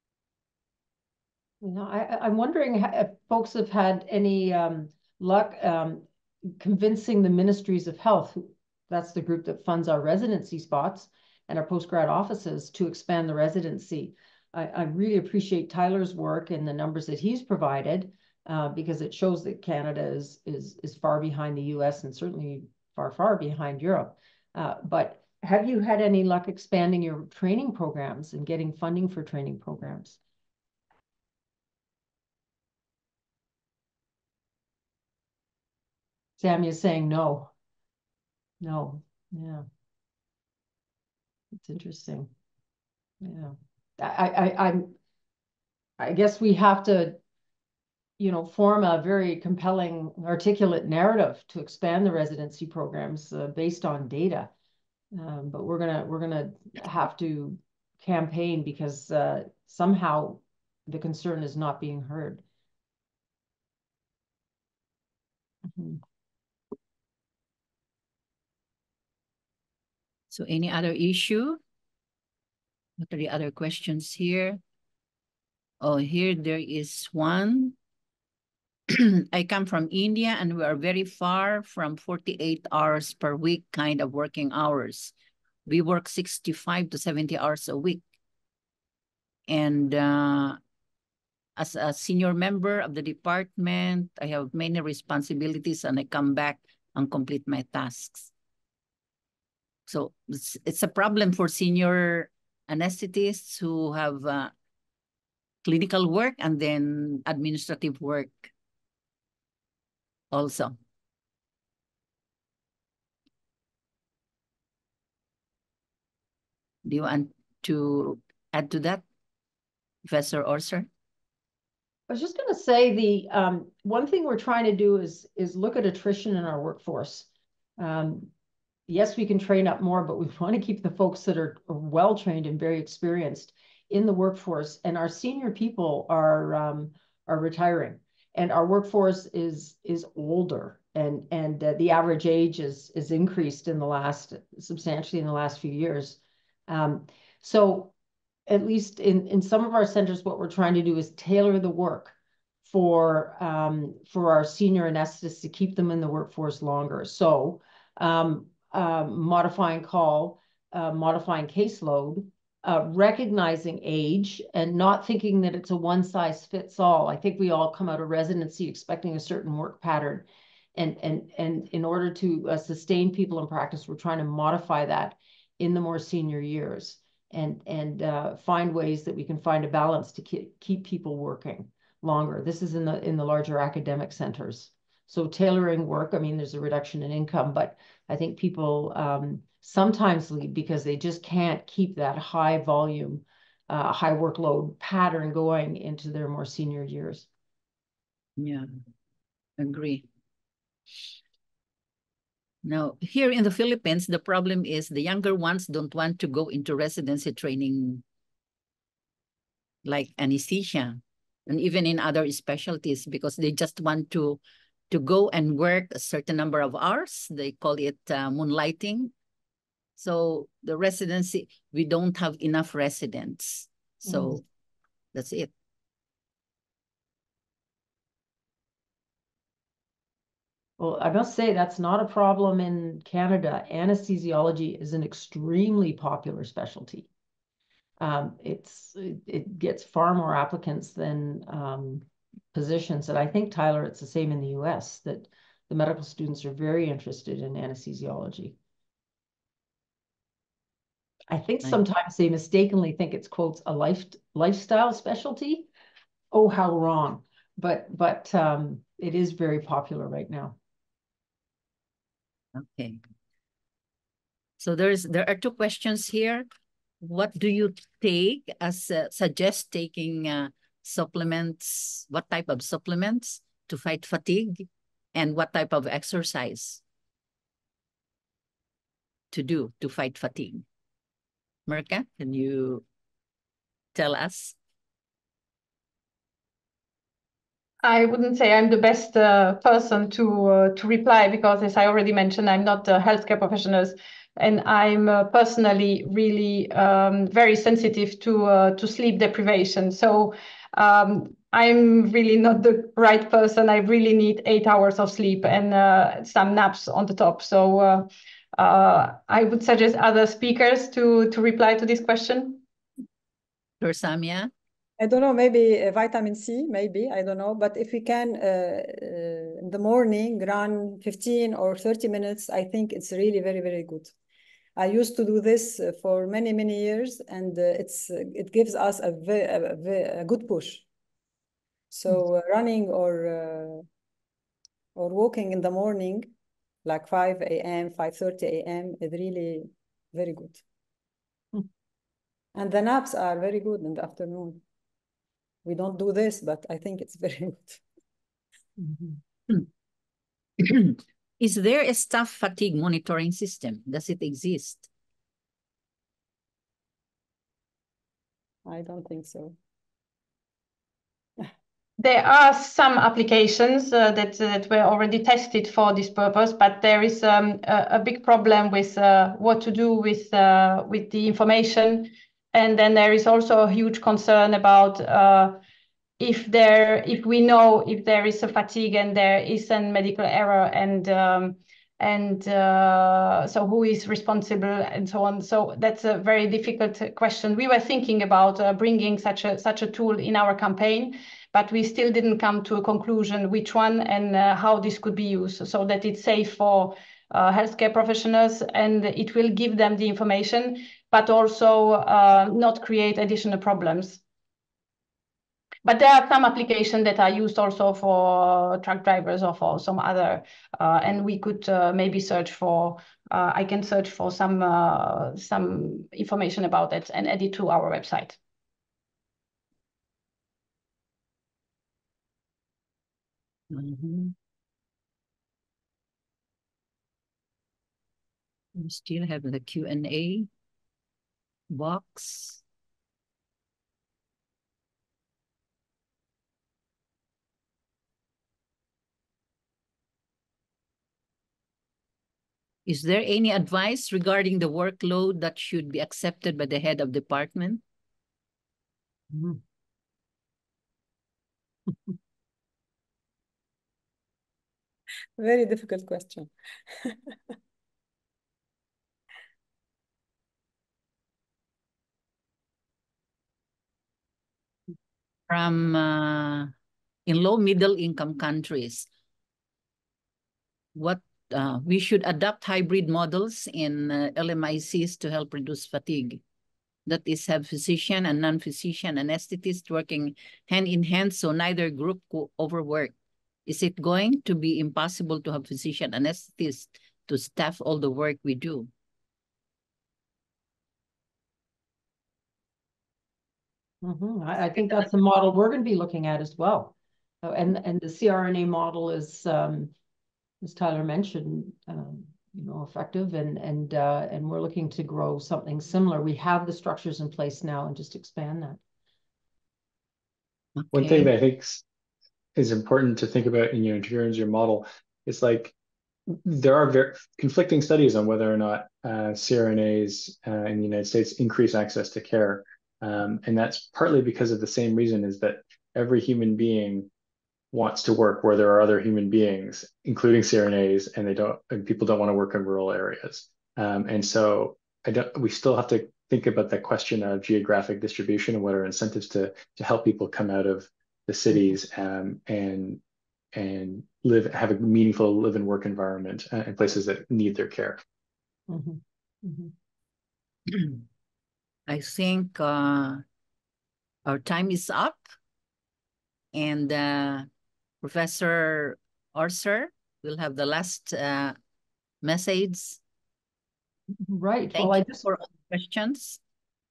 No, I, am wondering if folks have had any um, luck um, convincing the ministries of health, that's the group that funds our residency spots and our postgrad offices to expand the residency. I, I really appreciate Tyler's work and the numbers that he's provided uh, because it shows that Canada is, is, is far behind the US and certainly far, far behind Europe. Uh, but have you had any luck expanding your training programs and getting funding for training programs? Sammy is saying no. No, yeah. It's interesting. Yeah. I, I, I'm, I guess we have to, you know, form a very compelling, articulate narrative to expand the residency programs uh, based on data. Um, but we're gonna we're gonna have to campaign because uh, somehow the concern is not being heard. Mm -hmm. So any other issue? What are the other questions here? Oh, here there is one. I come from India and we are very far from 48 hours per week kind of working hours. We work 65 to 70 hours a week. And uh, as a senior member of the department, I have many responsibilities and I come back and complete my tasks. So it's, it's a problem for senior anesthetists who have uh, clinical work and then administrative work also. Do you want to add to that, Professor Orser? I was just going to say the um, one thing we're trying to do is is look at attrition in our workforce. Um, yes, we can train up more, but we want to keep the folks that are well trained and very experienced in the workforce. And our senior people are um, are retiring, and our workforce is is older, and and uh, the average age is is increased in the last substantially in the last few years. Um, so, at least in in some of our centers, what we're trying to do is tailor the work for um, for our senior anesthetists to keep them in the workforce longer. So um, modifying call, uh, modifying caseload, uh, recognizing age and not thinking that it's a one size fits all. I think we all come out of residency expecting a certain work pattern. And, and, and in order to uh, sustain people in practice, we're trying to modify that in the more senior years and, and find ways that we can find a balance to keep people working longer. This is in the, in the larger academic centers. So tailoring work, I mean, there's a reduction in income, but I think people um, sometimes leave because they just can't keep that high volume, uh, high workload pattern going into their more senior years. Yeah, agree. Now, here in the Philippines, the problem is the younger ones don't want to go into residency training like anesthesia and even in other specialties because they just want to to go and work a certain number of hours. They call it uh, moonlighting. So the residency, we don't have enough residents. So mm. that's it. Well, I must say that's not a problem in Canada. Anesthesiology is an extremely popular specialty. Um, it's it, it, gets far more applicants than um, positions. And I think, Tyler, it's the same in the US that the medical students are very interested in anesthesiology. I think sometimes they mistakenly think it's quotes a life lifestyle specialty. Oh, how wrong! But but um, it is very popular right now. Okay. So there's there are two questions here. What do you take as uh, suggest taking uh, supplements? What type of supplements to fight fatigue, and what type of exercise to do to fight fatigue? Mirka, can you tell us? I wouldn't say I'm the best uh, person to uh, to reply because, as I already mentioned, I'm not a healthcare professional, and I'm uh, personally really um, very sensitive to uh, to sleep deprivation. So um, I'm really not the right person. I really need eight hours of sleep and uh, some naps on the top. So uh, I would suggest other speakers to to reply to this question. Dr. Samia. I don't know, maybe vitamin C, maybe, I don't know. But if we can, uh, uh, in the morning, run 15 or 30 minutes, I think it's really very, very good. I used to do this for many, many years, and uh, it's it gives us a, very, a, a good push. So uh, running or uh, or walking in the morning, like 5 a.m., 5.30 a.m. is really very good. Hmm. And the naps are very good in the afternoon we don't do this, but I think it's very good. Mm -hmm. Is there a staff fatigue monitoring system? Does it exist? I don't think so. There are some applications uh, that, uh, that were already tested for this purpose, but there is um, a, a, big problem with uh, what to do with, uh, with the information and then there is also a huge concern about uh, if there, if we know if there is a fatigue and there is a medical error and um, and uh, so who is responsible and so on. So that's a very difficult question. We were thinking about uh, bringing such a such a tool in our campaign, but we still didn't come to a conclusion which one and uh, how this could be used so that it's safe for uh, healthcare professionals and it will give them the information but also uh, not create additional problems. But there are some applications that are used also for truck drivers or for some other, uh, and we could uh, maybe search for, uh, I can search for some, uh, some information about it and add it to our website. Mm -hmm. We still have the Q&A box. Is there any advice regarding the workload that should be accepted by the head of department? Mm. Very difficult question. from uh, in low middle income countries. What uh, we should adopt hybrid models in uh, LMICs to help reduce fatigue. That is have physician and non-physician anesthetist working hand in hand so neither group could overwork. Is it going to be impossible to have physician anesthetists to staff all the work we do? Mhm. I, I think that's the model we're going to be looking at as well. Uh, and, and the CRNA model is, um, as Tyler mentioned, um, you know, effective and, and, uh, and we're looking to grow something similar. We have the structures in place now and just expand that. One thing that I think is important to think about in your in terms of your model is like there are very conflicting studies on whether or not uh, CRNAs uh, in the United States increase access to care. Um, and that's partly because of the same reason is that every human being wants to work where there are other human beings, including CRNAs, and they don't, and people don't want to work in rural areas. Um, and so I don't, we still have to think about the question of geographic distribution and what are incentives to to help people come out of the cities um, and and live have a meaningful live and work environment uh, in places that need their care. Mhm. Mhm. I think uh, our time is up. And uh, Professor Orser will have the last uh, message. Right. Thank Well, I just for all the questions.